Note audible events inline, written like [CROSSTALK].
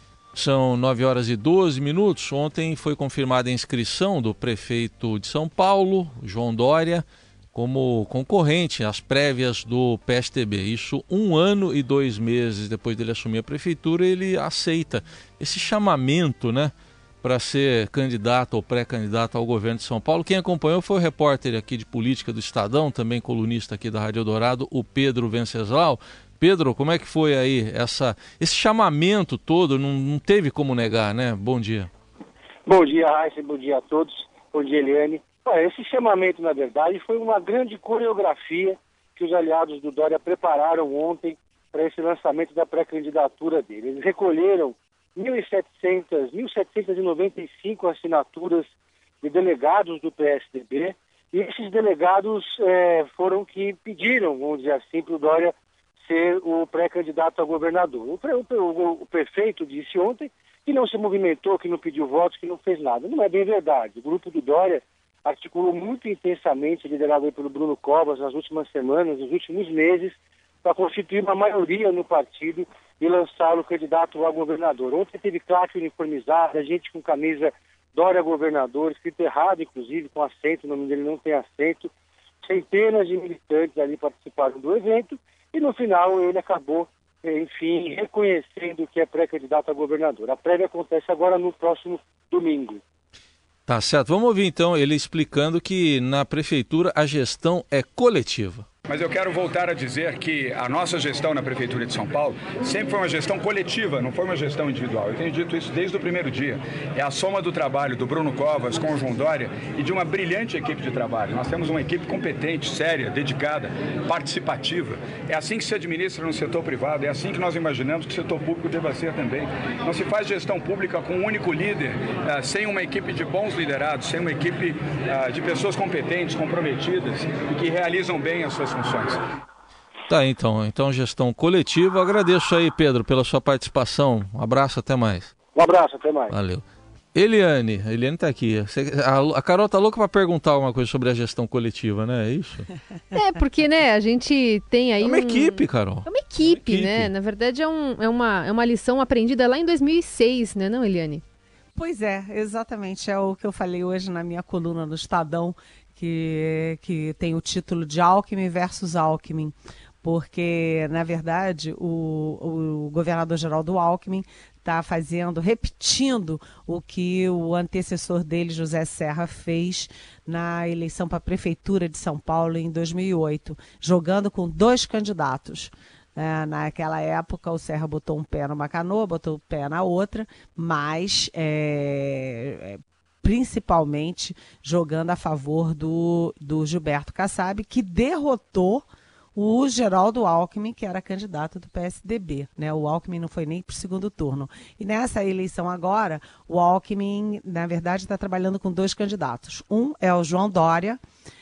São 9 horas e 12 minutos. Ontem foi confirmada a inscrição do prefeito de São Paulo, João Dória como concorrente às prévias do PSTB. Isso um ano e dois meses depois dele assumir a prefeitura, ele aceita esse chamamento, né? Para ser candidato ou pré-candidato ao governo de São Paulo. Quem acompanhou foi o repórter aqui de política do Estadão, também colunista aqui da Rádio Dourado, o Pedro Venceslau. Pedro, como é que foi aí essa, esse chamamento todo? Não, não teve como negar, né? Bom dia. Bom dia, Raíssa. Bom dia a todos. Bom dia, Eliane. Esse chamamento, na verdade, foi uma grande coreografia que os aliados do Dória prepararam ontem para esse lançamento da pré-candidatura dele. Eles recolheram 1.700, 1.795 assinaturas de delegados do PSDB e esses delegados é, foram que pediram, vamos dizer assim, para o Dória ser o pré-candidato a governador. O, o, o, prefeito disse ontem que não se movimentou, que não pediu votos, que não fez nada. Não é bem verdade. O grupo do Dória articulou muito intensamente, liderado pelo Bruno Covas, nas últimas semanas, nos últimos meses, para constituir uma maioria no partido e lançá-lo candidato a governador. Ontem teve claque uniformizada, gente com camisa Dória governador, escrito errado, inclusive, com acento, o nome dele não tem acento. Centenas de militantes ali participaram do evento e no final ele acabou, enfim, reconhecendo que é pré-candidato a governador. A prévia acontece agora no próximo domingo. Tá certo. Vamos ouvir então ele explicando que na prefeitura a gestão é coletiva. Mas eu quero voltar a dizer que a nossa gestão na Prefeitura de São Paulo sempre foi uma gestão coletiva, não foi uma gestão individual. Eu tenho dito isso desde o primeiro dia. É a soma do trabalho do Bruno Covas com o João Dória e de uma brilhante equipe de trabalho. Nós temos uma equipe competente, séria, dedicada, participativa. É assim que se administra no setor privado, é assim que nós imaginamos que o setor público deva ser também. Não se faz gestão pública com um único líder, eh, sem uma equipe de bons liderados, sem uma equipe eh, de pessoas competentes, comprometidas e que realizam bem as suas funções. Tá, então, então gestão coletiva. Agradeço aí, Pedro, pela sua participação. Um abraço, até mais. Um abraço, até mais. Valeu. Eliane, a Eliane está aqui. A Carol tá louca para perguntar alguma coisa sobre a gestão coletiva, né? É isso? [LAUGHS] É, porque, né, a gente tem aí. É uma um... equipe, Carol. É uma equipe, é uma equipe, né? Na verdade, é, um, é, uma, é uma lição aprendida lá em 2006, né, não, Eliane? Pois é, exatamente. É o que eu falei hoje na minha coluna do Estadão, que, que tem o título de Alckmin versus Alckmin porque, na verdade, o, o governador Geraldo Alckmin está fazendo, repetindo o que o antecessor dele, José Serra, fez na eleição para a Prefeitura de São Paulo em 2008, jogando com dois candidatos. É, naquela época, o Serra botou um pé numa canoa, botou o um pé na outra, mas é, principalmente jogando a favor do, do Gilberto Kassab, que derrotou o Geraldo Alckmin, que era candidato do PSDB. Né? O Alckmin não foi nem para o segundo turno. E nessa eleição agora, o Alckmin, na verdade, está trabalhando com dois candidatos. Um é o João Dória,